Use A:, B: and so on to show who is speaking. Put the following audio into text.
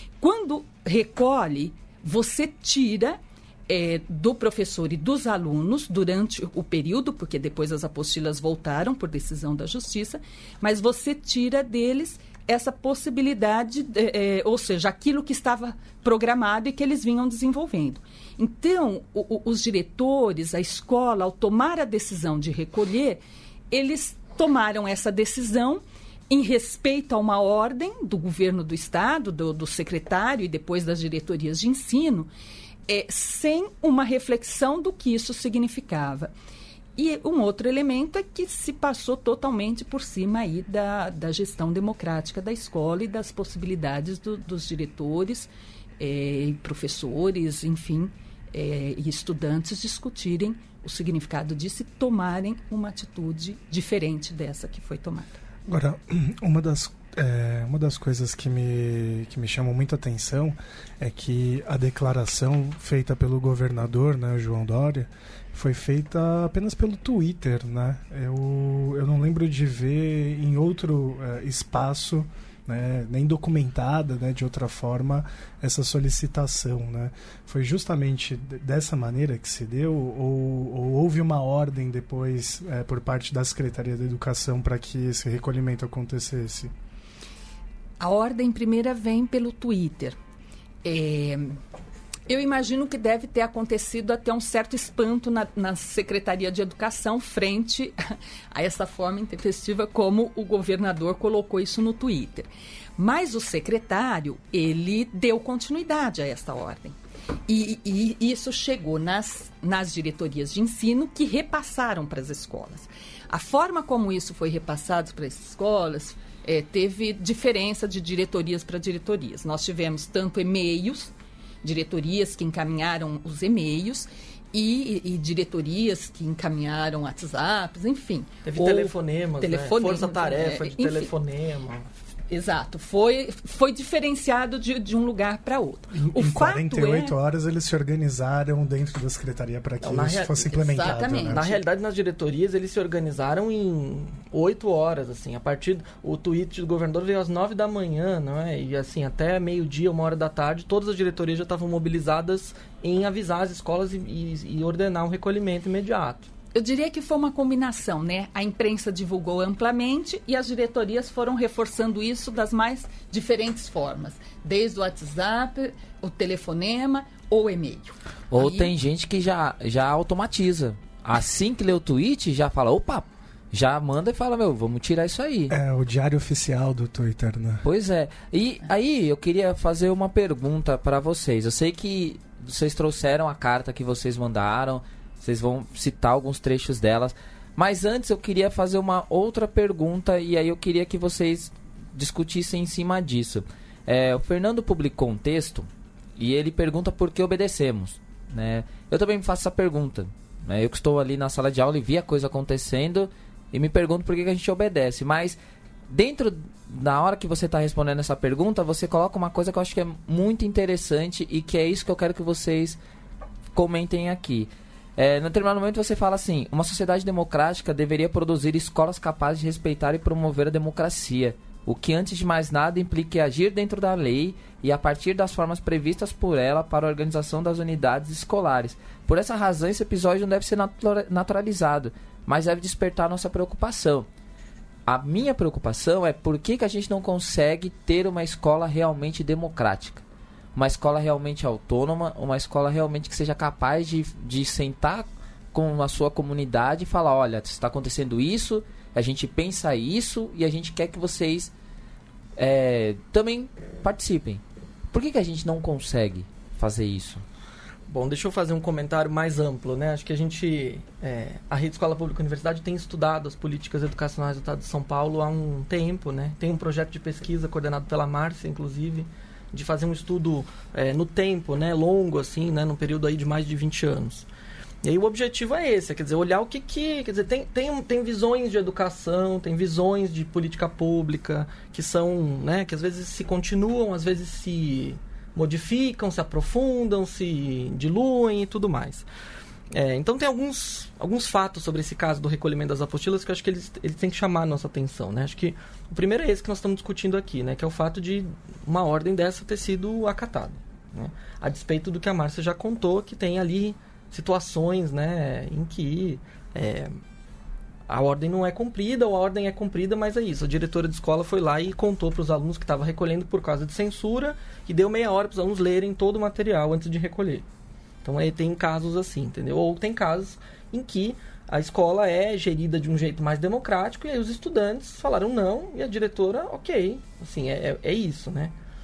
A: Quando recolhe você tira é, do professor e dos alunos durante o período, porque depois as apostilas voltaram por decisão da justiça, mas você tira deles essa possibilidade, é, ou seja, aquilo que estava programado e que eles vinham desenvolvendo. Então, o, o, os diretores, a escola, ao tomar a decisão de recolher, eles tomaram essa decisão em respeito a uma ordem do governo do estado, do, do secretário e depois das diretorias de ensino, é, sem uma reflexão do que isso significava. E um outro elemento é que se passou totalmente por cima aí da, da gestão democrática da escola e das possibilidades do, dos diretores, é, professores, enfim, é, e estudantes discutirem o significado disso e tomarem uma atitude diferente dessa que foi tomada.
B: Agora, uma das, é, uma das coisas que me, que me chamam muita atenção é que a declaração feita pelo governador, né, João Dória, foi feita apenas pelo Twitter, né? Eu, eu não lembro de ver em outro é, espaço né, nem documentada né, de outra forma essa solicitação. Né? Foi justamente dessa maneira que se deu ou, ou houve uma ordem depois é, por parte da Secretaria da Educação para que esse recolhimento acontecesse?
A: A ordem primeira vem pelo Twitter. É, eu imagino que deve ter acontecido até um certo espanto na, na, Secretaria de Educação frente a essa forma intempestiva como o governador colocou isso no Twitter. Mas o secretário, ele deu continuidade a esta ordem. E, e isso chegou nas, nas diretorias de ensino que repassaram para as escolas. A forma como isso foi repassado para as escolas é, teve diferença de diretorias para diretorias. Nós tivemos tanto e-mails diretorias que encaminharam os e-mails e, e, diretorias que encaminharam WhatsApps, enfim.
C: Teve telefonemas, telefonemas né? força-tarefa é, de enfim, telefonema.
A: Exato. Foi, foi diferenciado de, de um lugar para outro.
B: Em, o em 48 é... horas eles se organizaram dentro da secretaria para que Não, isso fosse implementado. Exatamente. Né?
C: Na realidade, nas diretorias, eles se organizaram em 8 horas, assim. A partir... O tweet do governador veio às 9 da manhã, não é? E, assim, até meio-dia, uma hora da tarde, todas as diretorias já estavam mobilizadas em avisar as escolas e, e, e ordenar um recolhimento imediato.
A: Eu diria que foi uma combinação, né? A imprensa divulgou amplamente e as diretorias foram reforçando isso das mais diferentes formas, desde o WhatsApp, o telefonema ou o e-mail.
D: Ou Aí... tem gente que já, já automatiza. Assim que lê o tweet, já fala, opa, já manda e fala, meu, vamos tirar isso aí.
B: É, o diário oficial do Twitter, né?
D: Pois é. E aí eu queria fazer uma pergunta para vocês. Eu sei que vocês trouxeram a carta que vocês mandaram, vocês vão citar alguns trechos delas. Mas antes eu queria fazer uma outra pergunta e aí eu queria que vocês discutissem em cima disso. É, o Fernando publicou um texto e ele pergunta por que obedecemos. Né? Eu também faço essa pergunta. Né? Eu que estou ali na sala de aula e vi a coisa acontecendo e me pergunto por que, que a gente obedece. Mas dentro na hora que você está respondendo essa pergunta, você coloca uma coisa que eu acho que é muito interessante e que é isso que eu quero que vocês comentem aqui. É, no determinado momento você fala assim: uma sociedade democrática deveria produzir escolas capazes de respeitar e promover a democracia, o que antes de mais nada implique agir dentro da lei e a partir das formas previstas por ela para a organização das unidades escolares. Por essa razão, esse episódio não deve ser naturalizado, mas deve despertar nossa preocupação a minha preocupação é por que, que a gente não consegue ter uma escola realmente democrática. Uma escola realmente autônoma, uma escola realmente que seja capaz de, de sentar com a sua comunidade e falar, olha, está acontecendo isso, a gente pensa isso e a gente quer que vocês é, também participem. Por que, que a gente não consegue fazer isso?
C: Bom, deixa eu fazer um comentário mais amplo, né? Acho que a gente, é, a Rede Escola Pública Universidade tem estudado as políticas educacionais do Estado de São Paulo há um tempo, né? Tem um projeto de pesquisa coordenado pela Márcia, inclusive, de fazer um estudo é, no tempo, né? Longo, assim, né? Num período aí de mais de 20 anos. E aí o objetivo é esse, é, quer dizer, olhar o que que... Quer dizer, tem, tem, tem visões de educação, tem visões de política pública que são, né? Que às vezes se continuam, às vezes se modificam, se aprofundam, se diluem e tudo mais. É, então tem alguns, alguns fatos sobre esse caso do recolhimento das apostilas que eu acho que eles, eles têm que chamar a nossa atenção. Né? Acho que o primeiro é esse que nós estamos discutindo aqui, né? que é o fato de uma ordem dessa ter sido acatada. Né? A despeito do que a Márcia já contou, que tem ali situações né, em que é, a ordem não é cumprida, ou a ordem é cumprida, mas é isso. A diretora de escola foi lá e contou para os alunos que estava recolhendo por causa de censura e deu meia hora para os alunos lerem todo o material antes de recolher. Então aí tem casos assim, entendeu? Ou tem casos em que a escola é gerida de um jeito mais democrático e aí os estudantes falaram não e a diretora, ok. Assim, é, é, é isso, né?